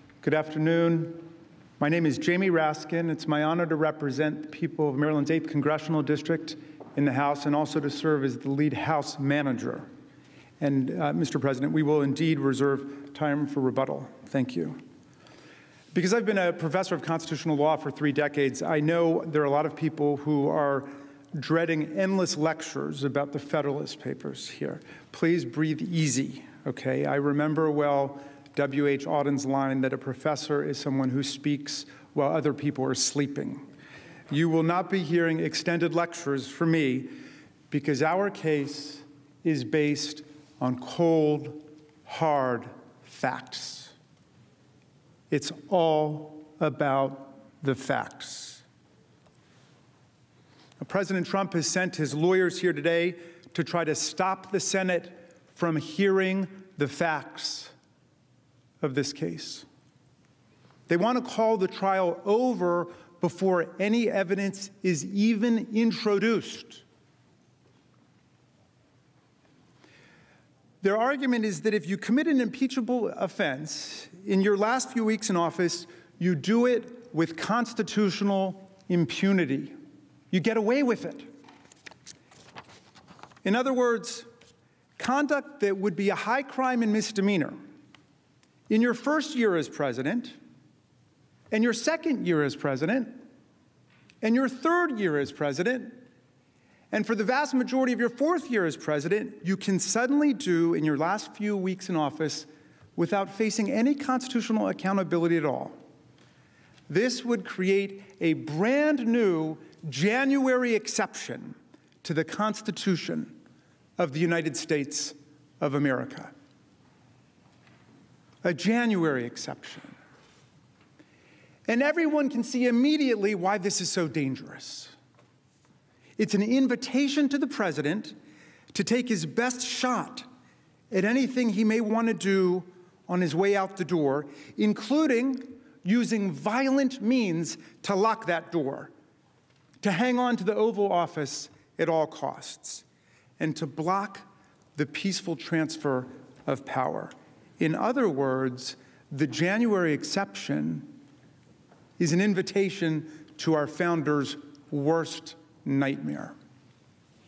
Good afternoon. My name is Jamie Raskin. It's my honor to represent the people of Maryland's 8th Congressional District in the House and also to serve as the lead House manager. And, uh, Mr. President, we will indeed reserve time for rebuttal. Thank you. Because I've been a professor of constitutional law for three decades, I know there are a lot of people who are dreading endless lectures about the Federalist Papers here. Please breathe easy, okay? I remember well W.H. Auden's line that a professor is someone who speaks while other people are sleeping. You will not be hearing extended lectures from me because our case is based on cold, hard facts. It's all about the facts. President Trump has sent his lawyers here today to try to stop the Senate from hearing the facts of this case. They want to call the trial over before any evidence is even introduced. Their argument is that if you commit an impeachable offense in your last few weeks in office, you do it with constitutional impunity. You get away with it. In other words, conduct that would be a high crime and misdemeanor in your first year as president, and your second year as president, and your third year as president, and for the vast majority of your fourth year as president, you can suddenly do in your last few weeks in office without facing any constitutional accountability at all. This would create a brand new January exception to the Constitution of the United States of America a January exception. And everyone can see immediately why this is so dangerous. It's an invitation to the president to take his best shot at anything he may want to do on his way out the door, including using violent means to lock that door, to hang on to the Oval Office at all costs, and to block the peaceful transfer of power. In other words, the January exception is an invitation to our founders' worst nightmare.